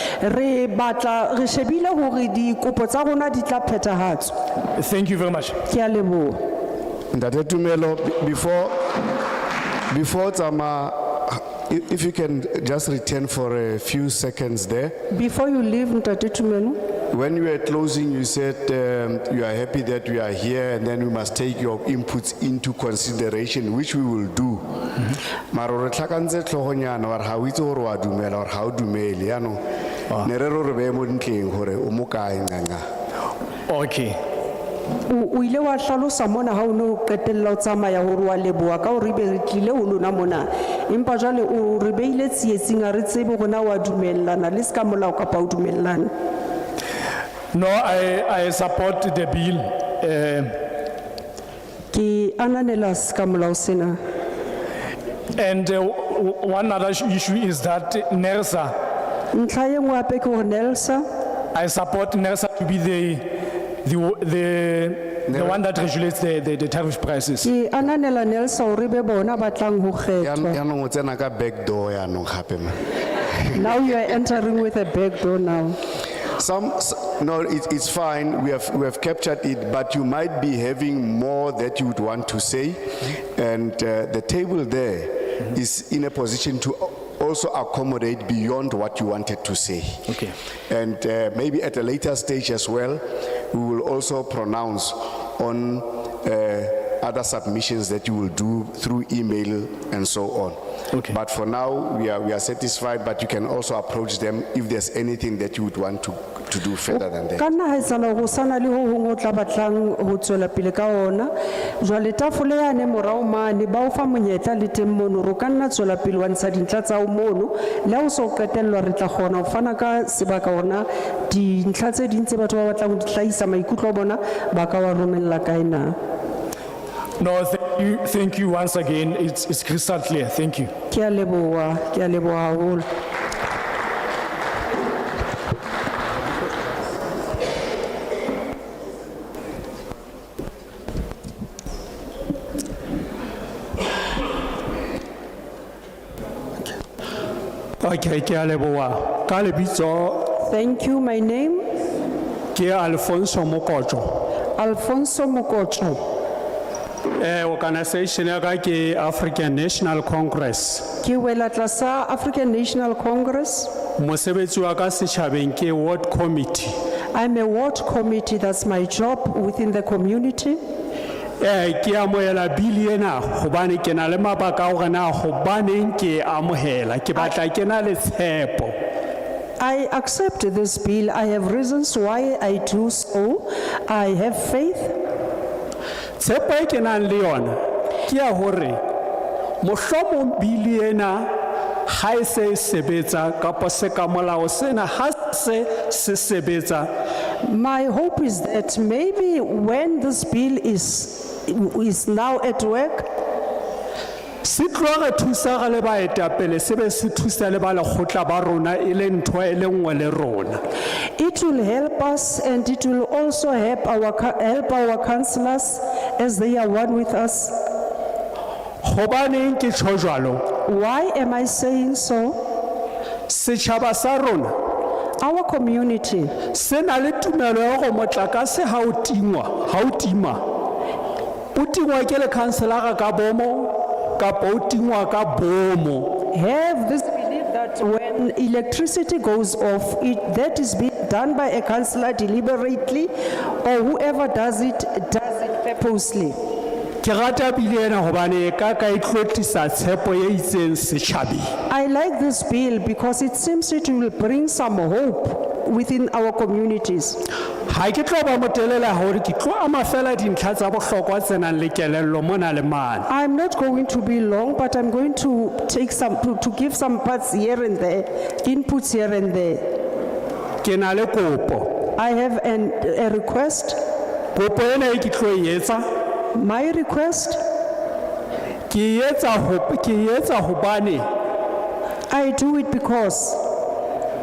re batla re shebile gore dikopo tsa rona di tla phethahatswa Thank you very much. ke a leboga Ntate Tumelo, be- before, before Tama, if if you can just return for a few seconds there. before you leave ntate tumelo When you were closing, you said um, you are happy that we are here and then we must take your inputs into consideration, which we will do. Maro re tlhakantse tlhogonyana wa re ha o itse gore wa dumela or ha o dumele yaanong ne re re o re beye mo dintleng gore o mo kae nqanqa. Okay. o o ile wa tlhalosa mona ga o ne o qetelela o tsamaya gore wa leboa ka gore ebe re tlile go lona mona empa jale o re beile tsietsing a re tsebe gona wa dumellana le se ka molao kapa o dumellane No, I, I support the bill. Uh, ke ananela se ka molao sena and uh, w- w- one other issue- issue is that NERSA, ntlha e nngwe ape ke gore nelsa I support NERSA to be the, the, w- the, the one that regulates the, the, the tariff prices. ke ananela nelsa gore be bona ba tlang go Yan- kgethwa yaanong o tsena ka back door yaanong gape ma. now you are entering with a back door now Some, s- no, it, it's fine, we have, we have captured it, but you might be having more that you would want to say. And uh, the table there is in a position to al- also accommodate beyond what you wanted to say. Okay. And uh, maybe at a later stage as well, we will also pronounce on uh, other submissions that you will do through email and so on. Okay. But for now, we are, we are satisfied, but you can also approach them if there's anything that you would want to, to do further than that. ka nna ga etsala go sana le go gongwe o tla batlang go tswela pele ka ona jwale tafole yane morago mane ba o fa monyetla le teng mono ro ka nna tswela pele wa ntsha dintlha tsao mono le ga o se o qetelelwa re tla kgona go fana ka sebaka ona dintlha tse dintse batho ba batlang go di tlaisa maikutlo a bona ba ka wa romelela kae na No, thank you, thank you once again. It's, it's crystal clear. Thank you. ke a leboa ke a leboa gagolo Okay, ke a leboa. Ka lebitso thank you my name ke Alfonso Mokotjo. alfonso mokotso Eh organization ya ka ke African National Congress. ke wela tlasa african national congress Mosebetsi wa ka setjhabeng ke ward committee. I'm a ward committee, that's my job within the community. Eh ke amohela bill ena hobane ke na le mabaka a hore na hobaneng ke e amohela. Ke batla ke na le tshepo. I accept this bill, I have reasons why I do so. I have faith, Tshepo e ke nang le yona ke ya hore mohlomong bill ena ha e se e sebetsa kapa se ka molao sena ha se se sebetsa my hope is that maybe when this bill is, is now at work, se tlo re thusa re le baetapele se be se thusa le ba lekgotla ba rona e le ntho e le nngwe le rona it will help us and it will also help our, co- help our councillors as they are one with us. gobaneng ke tsho jalo Why am I saying so? setšhaba sa rona Our community se na le tumelo ya go motlakase ga o tingwa ga o tima o tingwa ke lekhanselara ka bomo kapa o tingwa ka bomo have this belief that when electricity goes off, it, that is being done by a councillor deliberately, or whoever does it, does it purposely. ke rata bile ena gobane e ka ka e tlotisa tshepo ye itseng setšhabeng I like this bill because it seems it will bring some hope within our communities. ga ke tlo ba motelela gore ke tlo ama fela dintlha tsa botlhokwa tsenang le kelello mo na le mane I'm not going to be long, but I'm going to take some, to, to give some parts here and there, inputs here and there. ke na le kopo I have an, a request. kopo ena e ke tlo e etsa My request, ke e etsa ho- ke e etsa hobane I do it because